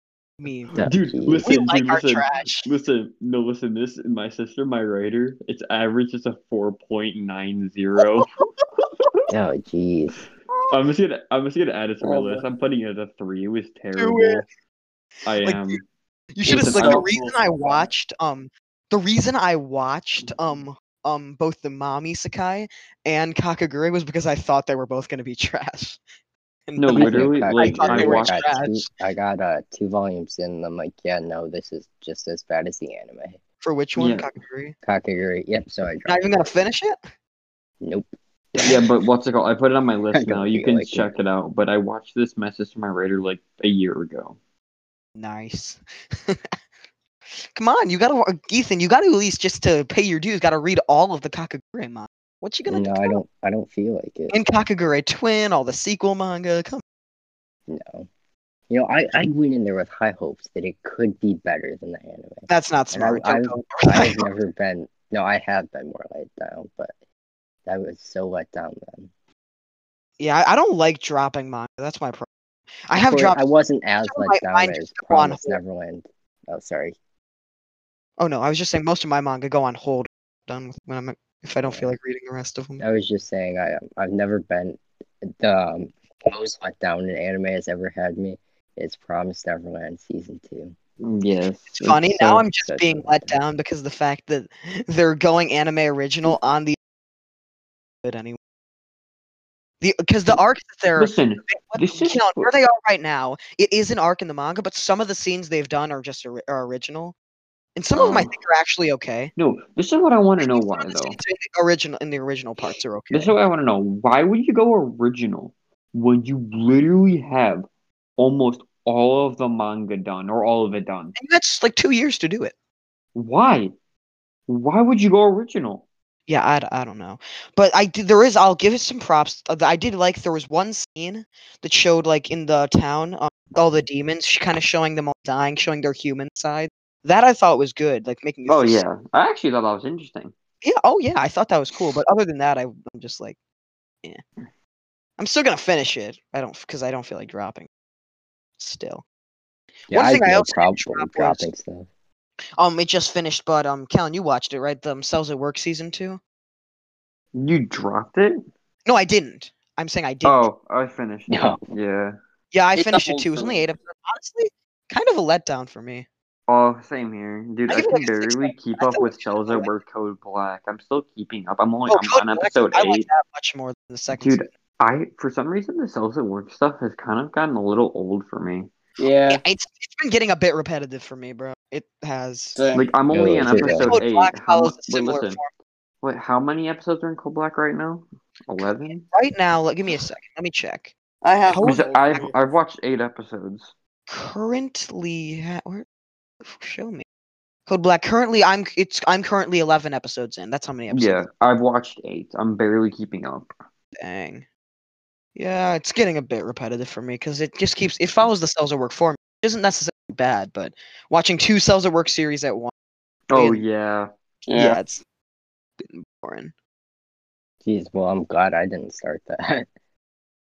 Me, Yeah, Dude, geez. listen, we dude, like our listen. trash. Listen, no, listen. This my sister, my writer. Its average is a four point nine zero. Oh, jeez. I'm just gonna, I'm just gonna add it to my Oh, list. boy. I'm putting it at a three. It was terrible. I Like, am. You should have Listen, like I the don't reason feel I so bad. watched um the reason I watched um um both the mommy Sakai and Kakaguri was because I thought they were both gonna be trash. And No, I- I literally, got- like, I I watched- got, two, I got uh two volumes in. And I'm like, yeah, no, this is just as bad as the anime. for which one, Yeah. Kakaguri? Kakaguri. Yep. So I Not dropped. even gonna finish it. Nope. Yeah, but what's it called? I put it on my I list don't now. You feel can like it. check it out. But I watched this my sister, my writer like a year ago. Nice. Come on, you gotta wa- Ethan. You gotta at least just to pay your dues. Gotta read all of the Kakaguri manga. What you gonna No, do? I don't. I don't feel like it. And Kakaguri Twin, all the sequel manga. Come. No. You know, I, I went in there with high hopes that it could be better than the anime. That's not And I- smart. I- Don't go- I've never been. No, I have been more let down, but I was so let down then. yeah, I- I don't like dropping manga. That's my problem. I Of have course, dropped I wasn't as some of let my- mine down as just go on Promise hold. Neverland. Oh, sorry. Oh no, I was just saying most of my manga go on hold. Done with when I'm if I don't feel like reading the rest of them. I was just saying I I've never been the um, most let down an anime has ever had me. It's Promise Neverland season two. Yes, It's funny now. I'm just such being a- let down because the fact that they're going anime original Mm. on the. But anyway, the because the arcs that they're Listen, what- this is Keon, wh- where they are right now, it is an arc in the manga, but some of the scenes they've done are just ori- are original, and some of them I Oh. think are actually okay. no, this is what I want to know. Some Why of the though? scenes in the original in the original parts are okay. This is what I want to know. Why would you go original when you literally have almost all of the manga done or all of it done? and that's like two years to do it. Why? Why would you go original? Yeah, I, d- I don't know, but I did, there is. I'll give it some props. uh, I did like there was one scene that showed like in the town um, all the demons, kind of showing them all dying, showing their human side. That I thought was good, like making. you Oh feel- yeah, I actually thought that was interesting. yeah, oh yeah. I thought that was cool, but other than that, I, I'm just like, yeah. I'm still gonna finish it. I don't because I don't feel like dropping. Still, Yeah, One I have thing I no also problem dropped was- dropping stuff. um, it just finished, but um, Callan, you watched it right? Themselves at Work season two. You dropped it? No, I didn't. I'm saying I didn't. Oh, I finished. it. No. Yeah. Yeah, I It's a finished it whole too. It was only film. eight episodes. Honestly, kind of a letdown for me. Oh, same here, dude. I I, give it, can like, a six barely keep I up thought with it was- Cells that were Code Black. I'm still keeping up. I'm only Oh, Code I'm on Black, episode I like eight. that much more than the second. Dude, Dude, I for some reason the Cells that work stuff has kind of gotten a little old for me. Yeah. it's it's been getting a bit repetitive for me, bro. It has. same. Like I'm only Yeah, on it's like episode Code eight. Black How follows a mu- wait, similar listen. form. Wait, how many episodes are in Code Black right now? Eleven. Right now, like, give me a second. Let me check. I have. How Because one. I've I've watched eight episodes. Currently, ha- where? Show me. Code Black. Currently, I'm it's I'm currently eleven episodes in. That's how many episodes. Yeah, I've watched eight. I'm barely keeping up. Dang. Yeah, it's getting a bit repetitive for me because it just keeps it follows the cells at work form. It isn't necessarily bad, but watching two cells at work series at once, Oh Wait. yeah. yeah, yeah. it's been boring. Jeez, well, I'm glad I didn't start that.